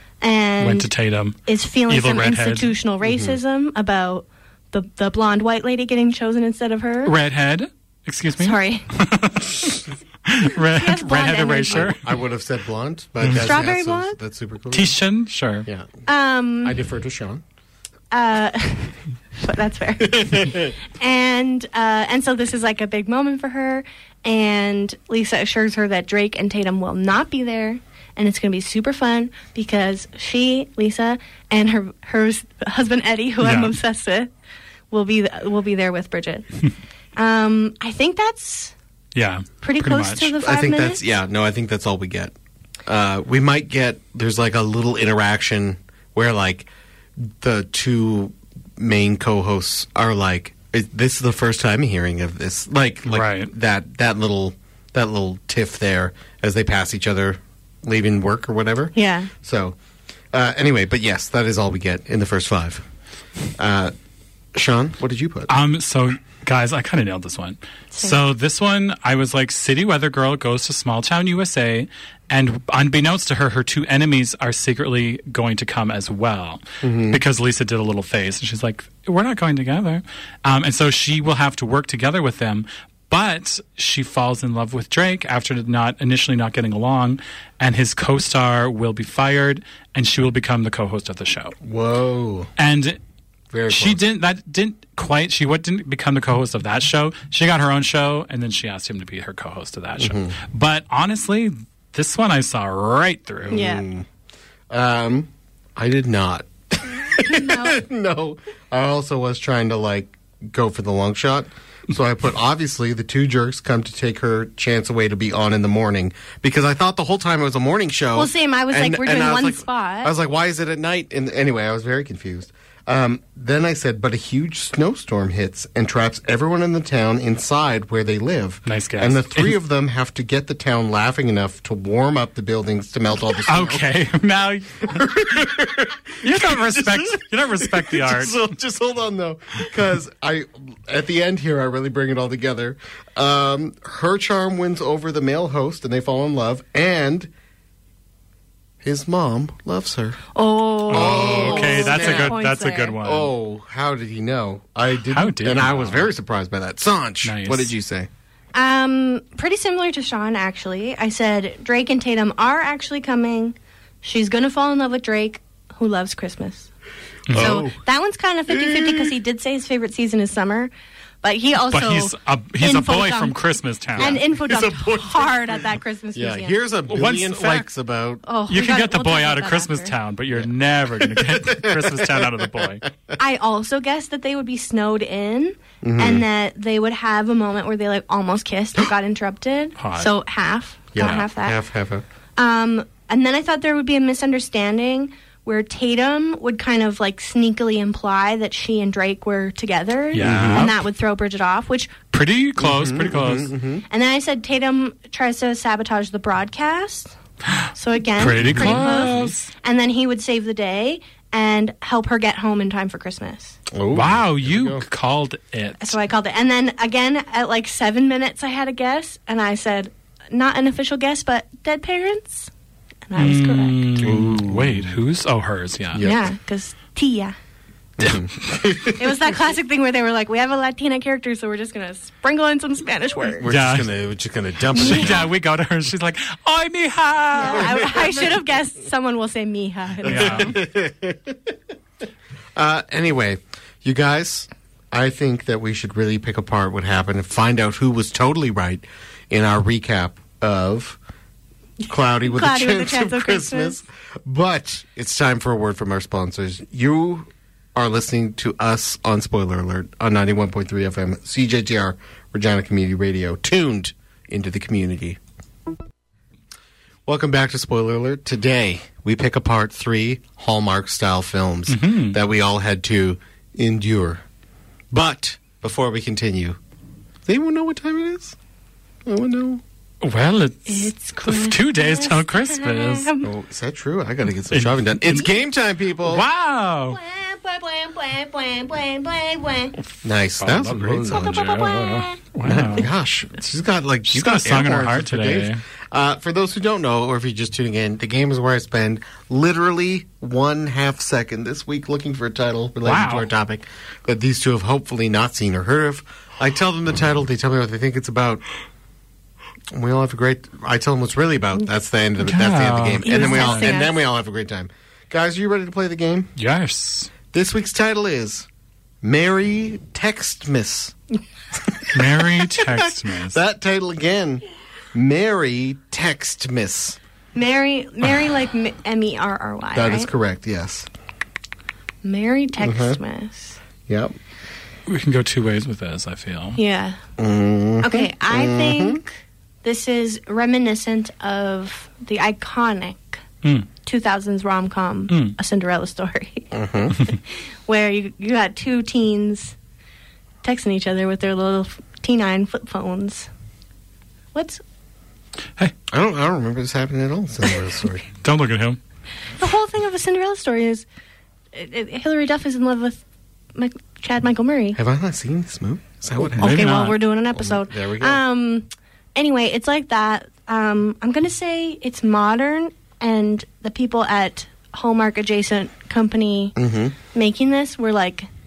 and went to Tatum. is feeling Evil some redhead. Mm-hmm. institutional racism about the the blonde white lady getting chosen instead of her. Redhead, excuse me. Sorry, Red, has blonde redhead energy. erasure. I would have said blonde, but that's, Mm-hmm. Strawberry that's, blonde? That's super cool. Tishan, sure. yeah, um, I defer to Sean. uh, but that's fair. and uh, and so this is like a big moment for her. And Lisa assures her that Drake and Tatum will not be there, and it's going to be super fun because she, Lisa, and her her s- husband Eddie, who I'm Yeah. obsessed with, will be th- will be there with Bridget. um, I think that's Yeah, pretty, close much. to the five I think minutes. that's yeah. No, I think that's all we get. Uh, we might get there's like a little interaction where like the two main co-hosts are like, "Is- "This is the first time hearing of this." Like, like Right. that that little that little tiff there as they pass each other leaving work or whatever. Yeah. So uh, anyway, but yes, that is all we get in the first five. Uh, Sean, what did you put? Um, so guys, I kind of nailed this one. So this one, I was like, city weather girl goes to small town USA, and unbeknownst to her, her two enemies are secretly going to come as well because Lisa did a little face, and she's like, "We're not going together," um, and so she will have to work together with them. But she falls in love with Drake after not initially not getting along, and his co-star will be fired, and she will become the co-host of the show. Whoa, And very. she close. didn't. That didn't quite. She what didn't become the co-host of that show. She got her own show, and then she asked him to be her co-host of that show. But honestly, this one I saw right through. Yeah. Um, I did not. No. no, I also was trying to like go for the long shot. So I put obviously the two jerks come to take her chance away to be on in the morning because I thought the whole time it was a morning show. Well, same. I was like, we're doing I was one like- spot. I was like, why is it at night? And anyway, I was very confused. Um, then I said, but a huge snowstorm hits and traps everyone in the town inside where they live. Nice guess. And the three of them have to get the town laughing enough to warm up the buildings to melt all the snow. Okay, now you don't respect you don't respect the art. Just, hold- just hold on though, because I at the end here I really bring it all together. Um, her charm wins over the male host, and they fall in love. And his mom loves her. Oh, Okay, that's a snap. good that's a good one. Oh, how did he know? I didn't. How did and he I know? was very surprised by that. Sanj, Nice. what did you say? Um, pretty similar to Sean, actually. I said Drake and Tatum are actually coming. She's going to fall in love with Drake, who loves Christmas. So Mm-hmm. Oh. that one's kind of 50 50 because he did say his favorite season is summer, but he also. But he's a he's a info boy dumped- from Christmas Town. And info He's a dumped boy from- hard at that Christmas Yeah, museum. here's a billion like- facts about. Oh, you we can gotta- get the we'll boy talk out of about that Christmas after. Town, but you're never going to get Christmas Town out of the boy. I also guessed that they would be snowed in Mm-hmm. and that they would have a moment where they like almost kissed but got interrupted. Hot. So half, got half that. Half, half, half. Um, and then I thought there would be a misunderstanding where Tatum would kind of like sneakily imply that she and Drake were together. Yeah. Mm-hmm. And that would throw Bridget off, which Pretty close, pretty close. and then I said Tatum tries to sabotage the broadcast. So again, Pretty close. And then he would save the day and help her get home in time for Christmas. Oh, Wow, you called it. So I called it. And then again at like 7 minutes I had a guess and I said not an official guess but dead parents. And I was Mm, correct. Ooh, Mm. wait, who's? Oh, hers. Yeah. Yeah. Yeah, because Tia. Mm-hmm. it was that classic thing where they were like, we have a Latina character, so we're just going to sprinkle in some Spanish words. We're Yeah. just gonna, we're just gonna dump it. She, in. yeah, we go to her. and She's like, "Ay, mija." I, Uh, I should have guessed someone will say Mija. Yeah. Uh, anyway, you guys, I think that we should really pick apart what happened and find out who was totally right in our recap of Cloudy with, Cloudy a, Chance of, Christmas. But it's time for a word from our sponsors. You are listening to us on Spoiler Alert on 91.3 FM, CJGR, Regina Community Radio, tuned into the community. Welcome back to Spoiler Alert. Today, we pick apart three Hallmark style films that we all had to endure. But before we continue, does anyone know what time it is? No one know. well, it's, It's Christmas. two days till Christmas. time. Oh, is that true? I got to get some shopping done. It's game time, people. Wow. Blah, blah, blah, blah, blah, blah, blah, blah. Nice. Oh, That's a love great those. song. Blah, blah, blah. Wow. Gosh, she's got like Oh. She's got a song in her earworms heart for today. days. Uh, for those who don't know, or if you're just tuning in, the game is where I spend literally one half second this week looking for a title related Wow. to our topic that these two have hopefully not seen or heard of. I tell them the title, they tell me what they think it's about. and We all have a great. I tell them what's really about. That's the end of it. That's the end of the Yeah. game, and then we all Interesting. and then we all have a great time. Guys, are you ready to play the game? Yes. This week's title is "Merry Textmas." Merry text miss. That title again. Mary Text Miss. Mary, Mary like M- E M-E-R-R-Y, That is Mm-hmm. right? correct, yes. Mary Textmas. Yep. We can go two ways with this. I feel. Yeah. Okay, I think this is reminiscent of the iconic 2000s rom com, A Cinderella Story, where you, you got two teens texting each other with their little f- T9 flip phones. What's I don't I don't remember this happening at all in Cinderella story. Don't look at him. the whole thing of A Cinderella Story is it, it, Hillary Duff is in love with Mike, Chad Michael Murray. Have I not seen this movie? Is that what happened? Maybe okay, well, not. we're doing an episode. there we go. Um, anyway, it's like that. Um, I'm going to say it's modern, and the people at Hallmark adjacent company making this were like,